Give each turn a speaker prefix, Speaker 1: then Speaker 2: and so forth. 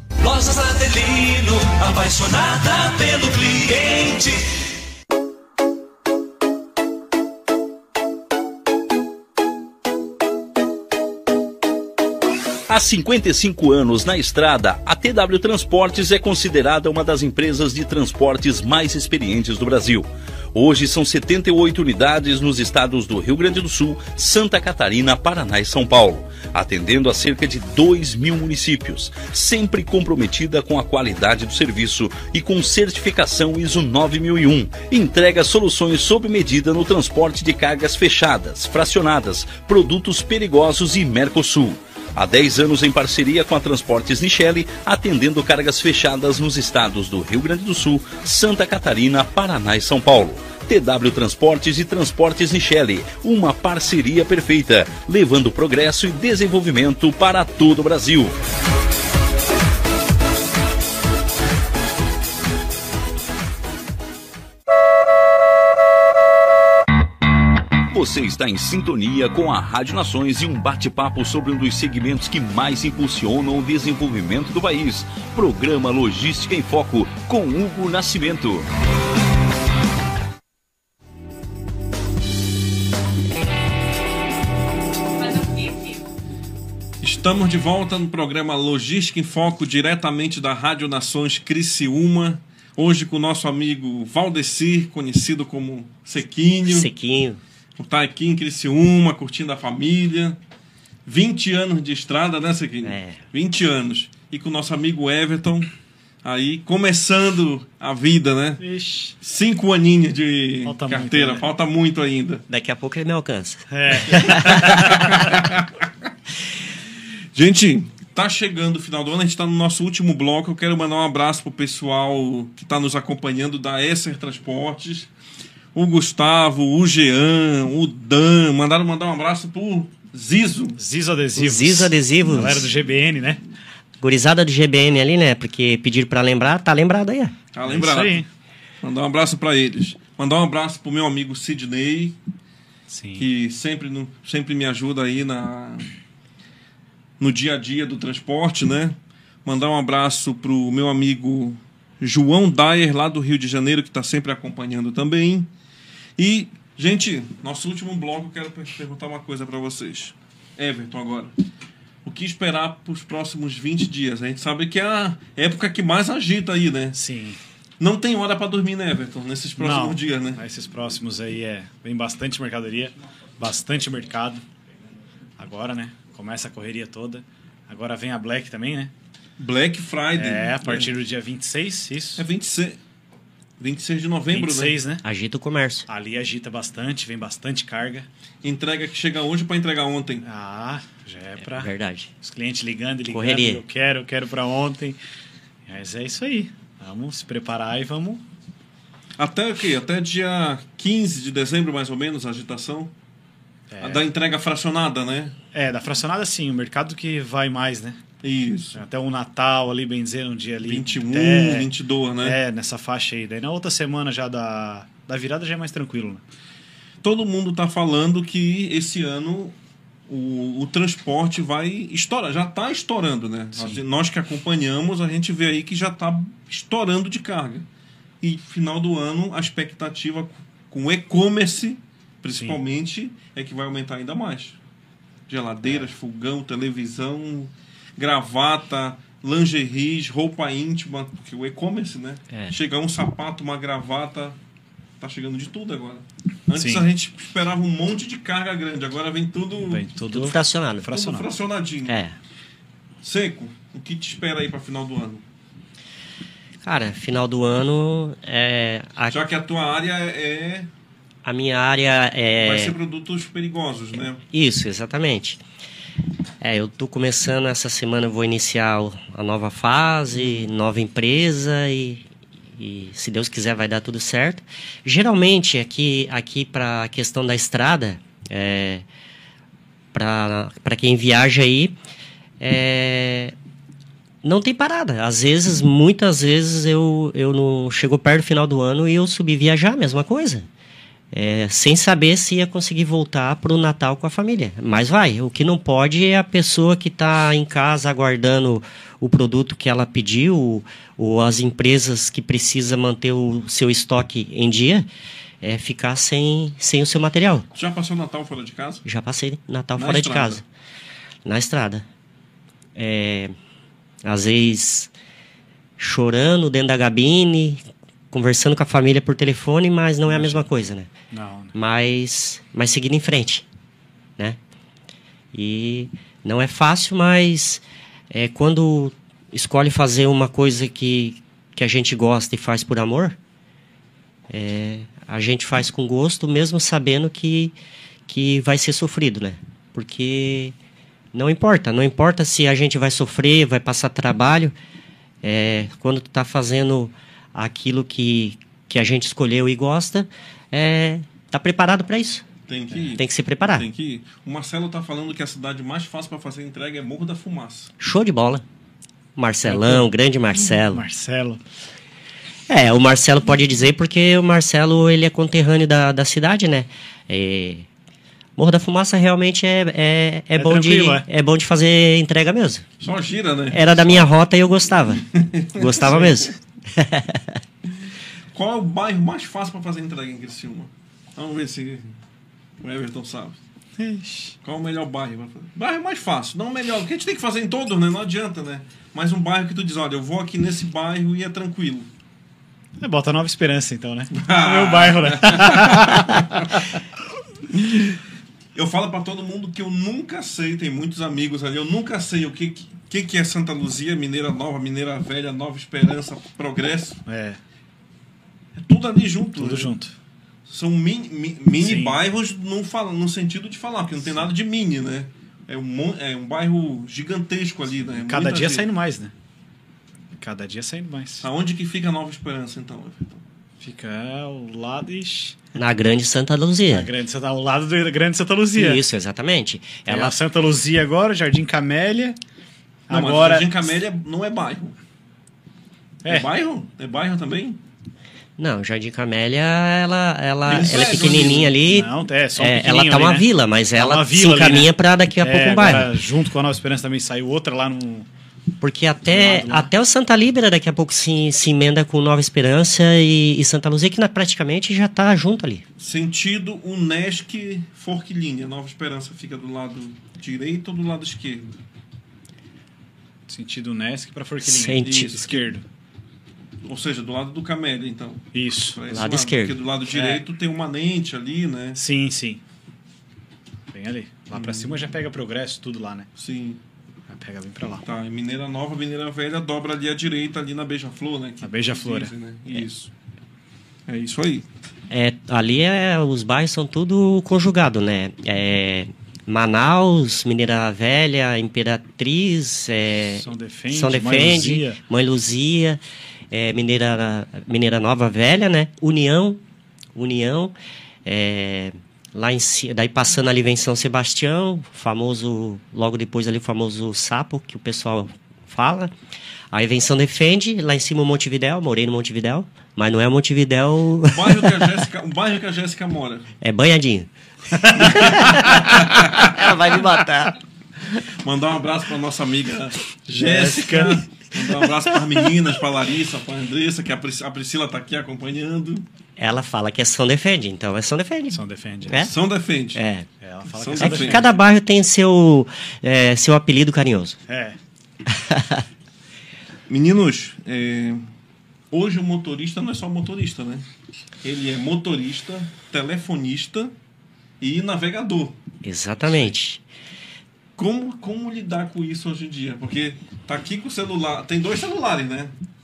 Speaker 1: Lojas Adelino, apaixonada pelo cliente.
Speaker 2: 55 anos na estrada, a TW Transportes é considerada uma das empresas de transportes mais experientes do Brasil. Hoje são 78 unidades nos estados do Rio Grande do Sul, Santa Catarina, Paraná e São Paulo, atendendo a cerca de 2 mil municípios, sempre comprometida com a qualidade do serviço e com certificação ISO 9001. Entrega soluções sob medida no transporte de cargas fechadas, fracionadas, produtos perigosos e Mercosul. Há 10 anos em parceria com a Transportes Nichelle, atendendo cargas fechadas nos estados do Rio Grande do Sul, Santa Catarina, Paraná e São Paulo. TW Transportes e Transportes Nichelle, uma parceria perfeita, levando progresso e desenvolvimento para todo o Brasil. Você está em sintonia com a Rádio Nações e um bate-papo sobre um dos segmentos que mais impulsionam o desenvolvimento do país. Programa Logística em Foco com Hugo Nascimento.
Speaker 3: Estamos de volta no programa Logística em Foco, diretamente da Rádio Nações Criciúma. Hoje com o nosso amigo Valdecir, conhecido como Sequinho.
Speaker 4: Sequinho.
Speaker 3: Por estar aqui em Criciúma, curtindo a família. 20 anos de estrada, né, Sequinho?
Speaker 4: É.
Speaker 3: 20 anos. E com o nosso amigo Everton, aí começando a vida, né?
Speaker 5: Ixi.
Speaker 3: Cinco aninhos de
Speaker 5: Falta muito,
Speaker 3: carteira,
Speaker 5: né?
Speaker 3: falta muito ainda.
Speaker 4: Daqui a pouco ele me alcança.
Speaker 5: É.
Speaker 3: Gente, tá chegando o final do ano, a gente tá no nosso último bloco. Eu quero mandar um abraço pro pessoal que tá nos acompanhando da Esser Transportes. O Gustavo, o Jean, o Dan. Mandaram mandar um abraço pro Zizo.
Speaker 5: Zizo Adesivos.
Speaker 4: Zizo Adesivos.
Speaker 5: Galera do GBN, né?
Speaker 4: Gurizada do GBN ali, né? Porque pediram pra lembrar, tá lembrado aí. ó.
Speaker 3: Tá lembrado?
Speaker 5: É isso aí.
Speaker 3: Mandar um abraço para eles. Mandar um abraço pro meu amigo Sidney,
Speaker 5: Sim.
Speaker 3: que sempre, no- sempre me ajuda aí na, no dia a dia do transporte, né? Mandar um abraço pro meu amigo João Dyer, lá do Rio de Janeiro, que está sempre acompanhando também. E, gente, nosso último bloco, eu quero per- perguntar uma coisa para vocês. Everton, agora. O que esperar para os próximos 20 dias? A gente sabe que é a época que mais agita aí, né?
Speaker 5: Sim.
Speaker 3: Não tem hora para dormir, né, Everton? Nesses próximos
Speaker 5: Não,
Speaker 3: dias, né?
Speaker 5: Esses próximos aí é. Vem bastante mercadoria, bastante mercado. Agora, né? Começa a correria toda. Agora vem a Black também, né?
Speaker 3: Black Friday.
Speaker 5: É, a partir do dia 26, isso.
Speaker 3: É 26, 26 de novembro,
Speaker 5: 26,
Speaker 3: né?
Speaker 5: né?
Speaker 4: Agita o comércio.
Speaker 5: Ali agita bastante, vem bastante carga.
Speaker 3: Entrega que chega hoje para entregar ontem.
Speaker 5: Ah, já é pra.
Speaker 4: Verdade.
Speaker 5: Os clientes ligando e ligando.
Speaker 4: Correria.
Speaker 5: Eu quero, eu quero pra ontem. Mas é isso aí. Vamos se preparar e vamos.
Speaker 3: Até o quê? Até dia 15 de dezembro, mais ou menos, a agitação.
Speaker 5: É.
Speaker 3: A da entrega fracionada, né?
Speaker 5: É, da fracionada sim, o mercado que vai mais, né?
Speaker 3: Isso.
Speaker 5: Até o Natal ali, bem dizer, um dia ali.
Speaker 3: 21,
Speaker 5: até-
Speaker 3: 22, né?
Speaker 5: É, nessa faixa aí. Daí na outra semana já da, da virada já é mais tranquilo, né?
Speaker 3: Todo mundo tá falando que esse ano o, o transporte vai estourar. Já está estourando, né?
Speaker 5: Sim.
Speaker 3: Nós que acompanhamos, a gente vê aí que já está estourando de carga. E final do ano, a expectativa com o e-commerce, principalmente, é que vai aumentar ainda mais. Geladeiras,
Speaker 5: É.
Speaker 3: fogão, televisão, gravata, lingeries, roupa íntima, porque o e-commerce, né?
Speaker 4: É.
Speaker 3: Chegar um sapato, uma gravata, tá chegando de tudo agora. Antes
Speaker 5: Sim.
Speaker 3: a gente esperava um monte de carga grande, agora vem tudo,
Speaker 5: Vem tudo,
Speaker 4: Tudo fracionado.
Speaker 3: tudo
Speaker 5: fracionado.
Speaker 3: fracionadinho.
Speaker 4: É.
Speaker 3: Seco, o que te espera aí para final do ano?
Speaker 4: Cara, final do ano, é, a,
Speaker 3: Já que a tua área é
Speaker 4: a minha área é.
Speaker 3: vai ser produtos perigosos, né?
Speaker 4: Isso, exatamente. É, eu tô começando essa semana, vou iniciar a nova fase, nova empresa e, e se Deus quiser vai dar tudo certo. Geralmente aqui aqui para a questão da estrada, é, para quem viaja aí, é, não tem parada. Às vezes, muitas vezes eu eu não chegou perto do final do ano e eu subi viajar, mesma coisa. É, sem saber se ia conseguir voltar para o Natal com a família. Mas vai, o que não pode é a pessoa que está em casa aguardando o produto que ela pediu, ou as empresas que precisam manter o seu estoque em dia, é ficar sem, sem o seu material.
Speaker 3: Já passou Natal fora de casa?
Speaker 4: Já passei Natal
Speaker 3: Na
Speaker 4: fora
Speaker 3: estrada.
Speaker 4: de casa. Na estrada. É, às vezes chorando dentro da cabine, conversando com a família por telefone, mas não é a mesma coisa, né?
Speaker 5: Não, né?
Speaker 4: mas, mas seguindo em frente, né? E não é fácil, mas é, quando escolhe fazer uma coisa que, que a gente gosta e faz por amor, é, a gente faz com gosto, mesmo sabendo que, que vai ser sofrido, né? Porque não importa, não importa se a gente vai sofrer, vai passar trabalho, é, quando tu tá fazendo aquilo que, que a gente escolheu e gosta, é, tá preparado para isso.
Speaker 3: Tem que ir.
Speaker 4: Tem que se preparar.
Speaker 3: Tem que ir. O Marcelo tá falando que a cidade mais fácil para fazer entrega é Morro da Fumaça.
Speaker 4: Show de bola. Marcelão, grande Marcelo.
Speaker 5: Marcelo.
Speaker 4: É, o Marcelo pode dizer porque o Marcelo ele é conterrâneo da, da cidade, né? É, Morro da Fumaça realmente é, é, é,
Speaker 5: É
Speaker 4: bom de,
Speaker 5: é.
Speaker 4: é bom de fazer entrega mesmo.
Speaker 3: Só gira, né?
Speaker 4: Era da minha rota e eu gostava. Gostava mesmo.
Speaker 3: Qual é o bairro mais fácil para fazer entrega em Criciúma? Vamos ver se o Everton sabe. Qual é o melhor bairro? pra fazer? Bairro mais fácil, não o melhor. Porque a gente tem que fazer em todos, né? Não adianta, né? Mas um bairro que tu diz, olha, eu vou aqui nesse bairro e é tranquilo.
Speaker 5: É, bota Nova Esperança, então, né? No meu bairro, né?
Speaker 3: Eu falo para todo mundo que eu nunca sei, tem muitos amigos ali, eu nunca sei o que, que, que é Santa Luzia, Mineira Nova, Mineira Velha, Nova Esperança, Progresso.
Speaker 5: É,
Speaker 3: É tudo ali junto.
Speaker 5: tudo
Speaker 3: né?
Speaker 5: junto.
Speaker 3: São mini, mi- mini bairros no, fala- no sentido de falar, porque não tem nada de mini, né? É um, é um bairro gigantesco ali, né?
Speaker 5: Cada
Speaker 3: Muita
Speaker 5: dia
Speaker 3: gente.
Speaker 5: saindo mais, né? Cada dia saindo mais.
Speaker 3: Aonde que fica a Nova Esperança, então, Everton?
Speaker 5: Fica ao lado. Ixi,
Speaker 4: Na Grande Santa Luzia.
Speaker 5: grande, Santa- ao lado da Grande Santa Luzia.
Speaker 4: Isso, exatamente.
Speaker 5: Ela
Speaker 4: Ela,
Speaker 5: Santa Luzia agora, Jardim Camélia.
Speaker 3: Não,
Speaker 5: agora.
Speaker 3: mas Jardim Camélia não é bairro. É.
Speaker 5: É.
Speaker 3: bairro? É bairro também?
Speaker 4: não, Jardim Camélia, ela, ela, ela é
Speaker 3: fazem
Speaker 4: pequenininha ali.
Speaker 5: Não, é só um
Speaker 4: É, ela tá
Speaker 5: ali,
Speaker 4: uma
Speaker 5: né?
Speaker 4: vila, mas
Speaker 5: Tá
Speaker 4: ela
Speaker 5: uma
Speaker 4: se
Speaker 5: vila ali,
Speaker 4: encaminha
Speaker 5: né?
Speaker 4: pra daqui a pouco
Speaker 5: É,
Speaker 4: um bairro.
Speaker 5: agora, junto com a Nova Esperança também saiu outra lá no,
Speaker 4: Porque até, até o Santa Líbera daqui a pouco se, se emenda com Nova Esperança e, e Santa Luzia, que na, praticamente já está junto ali.
Speaker 3: Sentido Unesc Forquilinha. Nova Esperança fica do lado direito ou do lado esquerdo?
Speaker 5: Sentido Nesc para Forquilinha.
Speaker 4: Senti-
Speaker 5: Isso, esquerdo.
Speaker 3: Ou seja, do lado do Camélia, então.
Speaker 5: Isso.
Speaker 3: Esse
Speaker 4: Lado esquerdo.
Speaker 3: Porque do lado direito tem uma manente ali, né?
Speaker 5: Sim, sim. Bem ali. Lá pra cima já pega progresso, tudo lá, né?
Speaker 3: Sim.
Speaker 5: Já pega bem pra lá.
Speaker 3: Tá, Mineira Nova, Mineira Velha dobra ali à direita, ali na Beija-Flor, né? Que
Speaker 5: Na Beija-Flor,
Speaker 3: né? Isso. É isso aí.
Speaker 4: É, ali é, os bairros são tudo conjugado, né? É, Manaus, Mineira Velha, Imperatriz, é,
Speaker 5: São Defende,
Speaker 4: São
Speaker 5: Mãe
Speaker 4: Defende,
Speaker 5: Luzia.
Speaker 4: Mãe Luzia, é, Mineira, Mineira Nova Velha, né? União, União, é, lá em cima, daí passando ali vem São Sebastião, famoso, logo depois ali o famoso sapo que o pessoal fala. Aí vem São Defende, lá em cima o Montevidéu, morei no Montevidéu, mas não é Montevidéu,
Speaker 3: O bairro que a Jéssica, o bairro que a Jéssica mora.
Speaker 4: é banhadinho. Ela vai me matar.
Speaker 3: Mandar um abraço pra nossa amiga Jéssica. Mandar um abraço para as meninas, pra Larissa, pra Andressa, que a Pris- a Priscila tá aqui acompanhando.
Speaker 4: Ela fala que é São Defende, então é São Defende.
Speaker 5: São Defende.
Speaker 4: É?
Speaker 3: São defende.
Speaker 4: É.
Speaker 5: Ela fala
Speaker 3: São
Speaker 5: que
Speaker 4: É
Speaker 5: é
Speaker 4: que
Speaker 3: Defende.
Speaker 4: cada bairro tem seu, é, seu apelido carinhoso.
Speaker 5: É.
Speaker 3: Meninos, é, hoje o motorista não é só motorista, né? Ele é motorista, telefonista e navegador.
Speaker 4: Exatamente.
Speaker 3: Como, como lidar com isso hoje em dia? Porque tá aqui com o celular. Tem dois celulares, né?